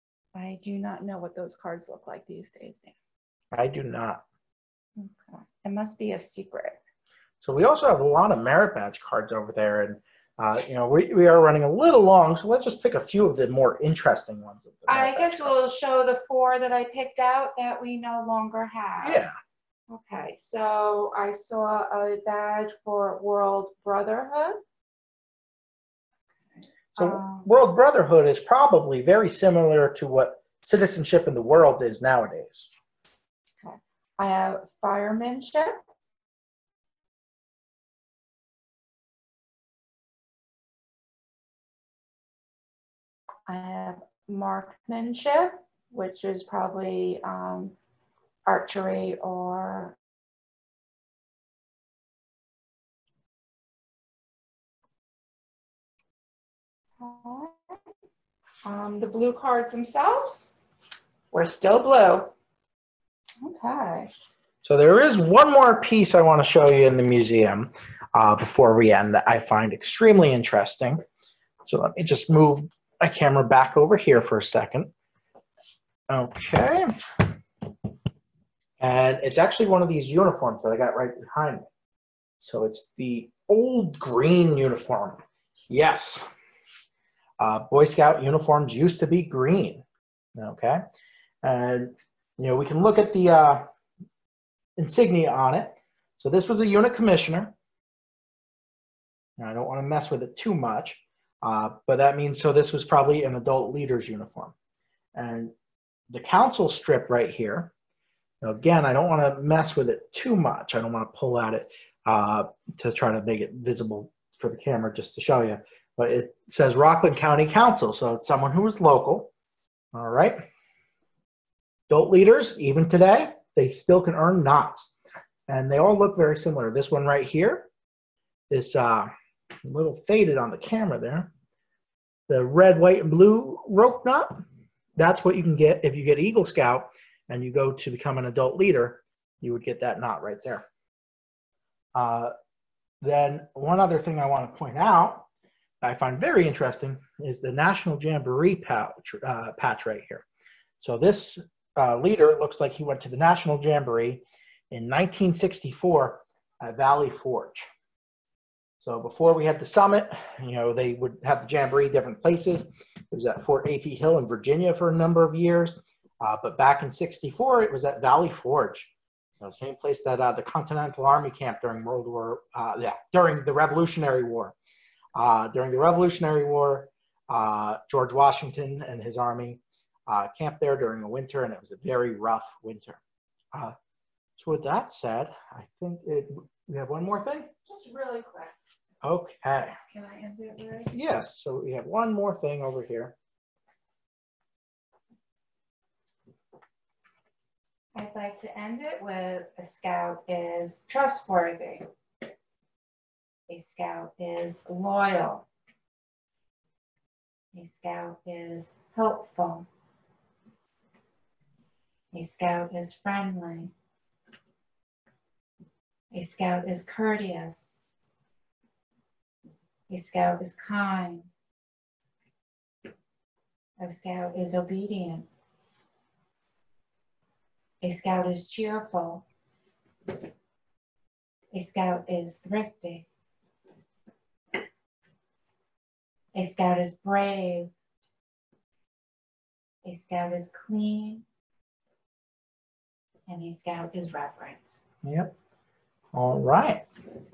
I do not know what those cards look like these days, Dan. I do not. Okay. It must be a secret. So we also have a lot of merit badge cards over there, and Uh, you know, we, we are running a little long, so let's just pick a few of the more interesting ones. of the I guess we'll show the four that I picked out that we no longer have. Yeah. Okay, so I saw a badge for World Brotherhood. So Um, World Brotherhood is probably very similar to what citizenship in the world is nowadays. I have firemanship. I have marksmanship, which is probably um, archery or um, the blue cards themselves. We're still blue. Okay. So there is one more piece I want to show you in the museum uh, before we end that I find extremely interesting. So let me just move my camera back over here for a second. Okay. And it's actually one of these uniforms that I got right behind me. So it's the old green uniform. Yes. Uh, Boy Scout uniforms used to be green. Okay. And, you know, we can look at the uh, insignia on it. So this was a unit commissioner. Now, I don't want to mess with it too much, uh, but that means so this was probably an adult leader's uniform. And the council strip right here, now again, I don't want to mess with it too much. I don't want to pull at it uh, to try to make it visible for the camera just to show you. But it says Rockland County Council, so it's someone who is local. All right. Adult leaders, even today, they still can earn knots. And they all look very similar. This one right here uh, a little faded on the camera there. The red, white, and blue rope knot, that's what you can get if you get Eagle Scout and you go to become an adult leader, you would get that knot right there. Uh, then one other thing I want to point out I find very interesting is the National Jamboree uh, patch right here. So this uh, leader looks like he went to the National Jamboree in 1964 at Valley Forge. So before we had the summit, you know, they would have the Jamboree different places. It was at Fort A.P. Hill in Virginia for a number of years. Uh, but back in 64, it was at Valley Forge, the same place that uh, the Continental Army camped during World War, uh, yeah, during the Revolutionary War. Uh, during the Revolutionary War, uh, George Washington and his army uh, camped there during the winter, and it was a very rough winter. Uh, so with that said, I think it, we have one more thing. Just really quick. Okay. Can I end it right? Yes. So we have one more thing over here. I'd like to end it with a scout is trustworthy. A scout is loyal. A scout is helpful. A scout is friendly. A scout is courteous. A scout is kind. A scout is obedient. A scout is cheerful. A scout is thrifty. A scout is brave. A scout is clean. And a scout is reverent. Yep. All right.